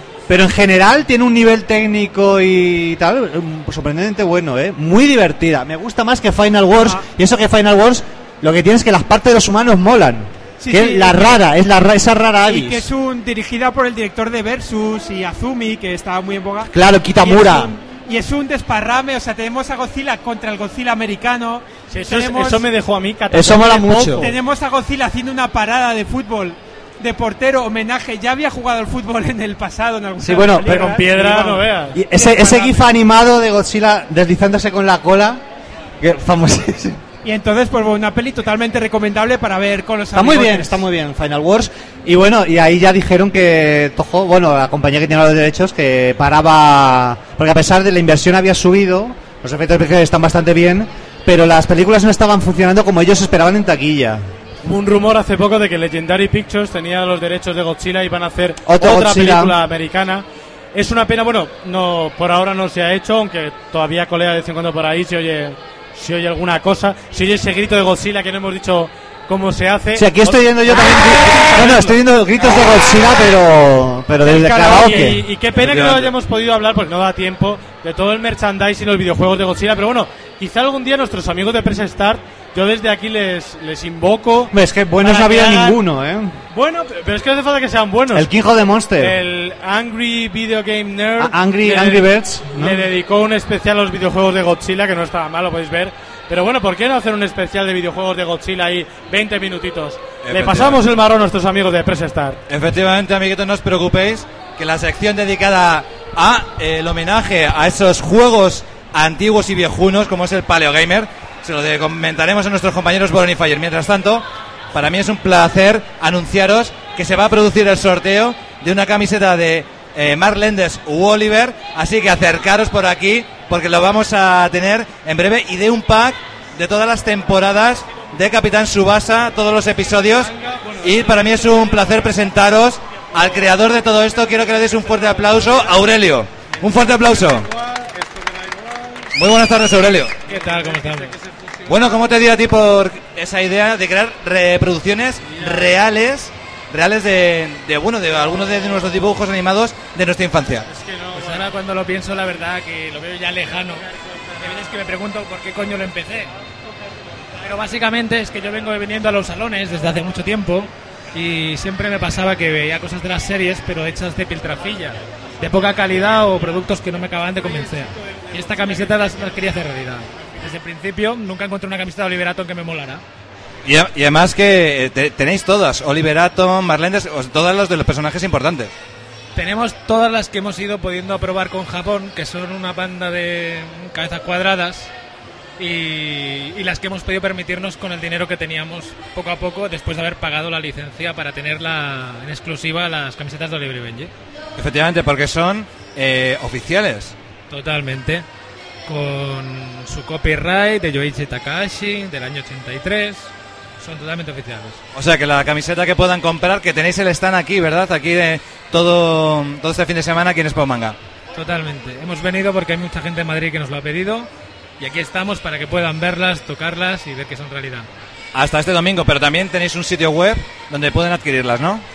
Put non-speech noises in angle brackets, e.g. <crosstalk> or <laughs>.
Pero en general tiene un nivel técnico y tal um, sorprendentemente bueno, ¿eh? Muy divertida. Me gusta más que Final Wars. Ah. Y eso que Final Wars, lo que tiene es que las partes de los humanos molan. Sí, que sí, es la y rara, es la ra- esa rara Y avis. que es un dirigida por el director de Versus y Azumi, que estaba muy en boga. Claro, Kitamura. Y es, un, y es un desparrame, o sea, tenemos a Godzilla contra el Godzilla americano. Sí, eso, es- tenemos, eso me dejó a mí Eso mola mucho. tenemos a Godzilla haciendo una parada de fútbol de portero, homenaje. Ya había jugado al fútbol en el pasado en algún Sí, bueno, pero con piedra no veas. Y ese, ese gif animado de Godzilla deslizándose con la cola, que famosísimo. Y entonces, pues bueno, una peli totalmente recomendable para ver con los Está muy bien, está muy bien Final Wars. Y bueno, y ahí ya dijeron que Toho, bueno, la compañía que tiene los derechos, que paraba. Porque a pesar de la inversión había subido, los efectos especiales están bastante bien, pero las películas no estaban funcionando como ellos esperaban en taquilla. Un rumor hace poco de que Legendary Pictures tenía los derechos de Godzilla y van a hacer otra película americana. Es una pena, bueno, no por ahora no se ha hecho, aunque todavía colea de vez en cuando por ahí se oye, se oye alguna cosa, se oye ese grito de Godzilla que no hemos dicho cómo se hace. Sí, aquí estoy viendo yo también. <laughs> No, no, estoy viendo gritos de Godzilla, pero, pero desde karaoke. y, y qué pena que no hayamos podido hablar, porque no da tiempo, de todo el merchandising y los videojuegos de Godzilla. Pero bueno, quizá algún día nuestros amigos de Press Start, yo desde aquí les, les invoco. Es que buenos no había ninguno, ¿eh? Bueno, pero es que no hace falta que sean buenos. El King of the Monster. El Angry Video Game Nerd. A- Angry- le Angry dedi- Birds, ¿no? Le dedicó un especial a los videojuegos de Godzilla, que no estaba mal, lo podéis ver. Pero bueno, ¿por qué no hacer un especial de videojuegos de Godzilla ahí 20 minutitos? Le Efectivamente. pasamos el marrón a nuestros amigos de Press Start. Efectivamente, amiguitos, no os preocupéis que la sección dedicada a eh, el homenaje a esos juegos antiguos y viejunos, como es el Paleo Gamer, se lo comentaremos a nuestros compañeros Boroni Fire. Mientras tanto, para mí es un placer anunciaros que se va a producir el sorteo de una camiseta de eh, Mark Lendes u Oliver, así que acercaros por aquí porque lo vamos a tener en breve y de un pack de todas las temporadas de Capitán Subasa, todos los episodios. Y para mí es un placer presentaros al creador de todo esto. Quiero que le deis un fuerte aplauso a Aurelio. Un fuerte aplauso. Muy buenas tardes, Aurelio. ¿Qué tal? ¿Cómo estamos? Bueno, ¿cómo te dio a ti por esa idea de crear reproducciones reales, reales de, de, bueno, de algunos de nuestros dibujos animados de nuestra infancia? Pues ahora cuando lo pienso, la verdad que lo veo ya lejano. Hay veces que me pregunto por qué coño lo empecé. Pero básicamente es que yo vengo viniendo a los salones desde hace mucho tiempo y siempre me pasaba que veía cosas de las series pero hechas de piltrafilla, de poca calidad o productos que no me acababan de convencer. Y esta camiseta las, las quería hacer realidad. Desde el principio nunca encontré una camiseta de Oliver Atom que me molara. Y, además que eh, te- tenéis todas, Oliver Atom, Marlendes, o sea, todas las de los personajes importantes. Tenemos todas las que hemos ido pudiendo probar con Japón, que son una banda de cabezas cuadradas, y, y las que hemos podido permitirnos con el dinero que teníamos poco a poco después de haber pagado la licencia para tenerla en exclusiva las camisetas de Oliver y Benji. Efectivamente, porque son eh, oficiales. Totalmente. Con su copyright de Yoichi Takahashi del año 83. Son totalmente oficiales. O sea que la camiseta que puedan comprar, que tenéis el stand aquí, ¿verdad? Aquí de todo, todo este fin de semana aquí en Expo Manga. Totalmente. Hemos venido porque hay mucha gente en Madrid que nos lo ha pedido. Y aquí estamos para que puedan verlas, tocarlas y ver que son realidad. Hasta este domingo, pero también tenéis un sitio web donde pueden adquirirlas, ¿no?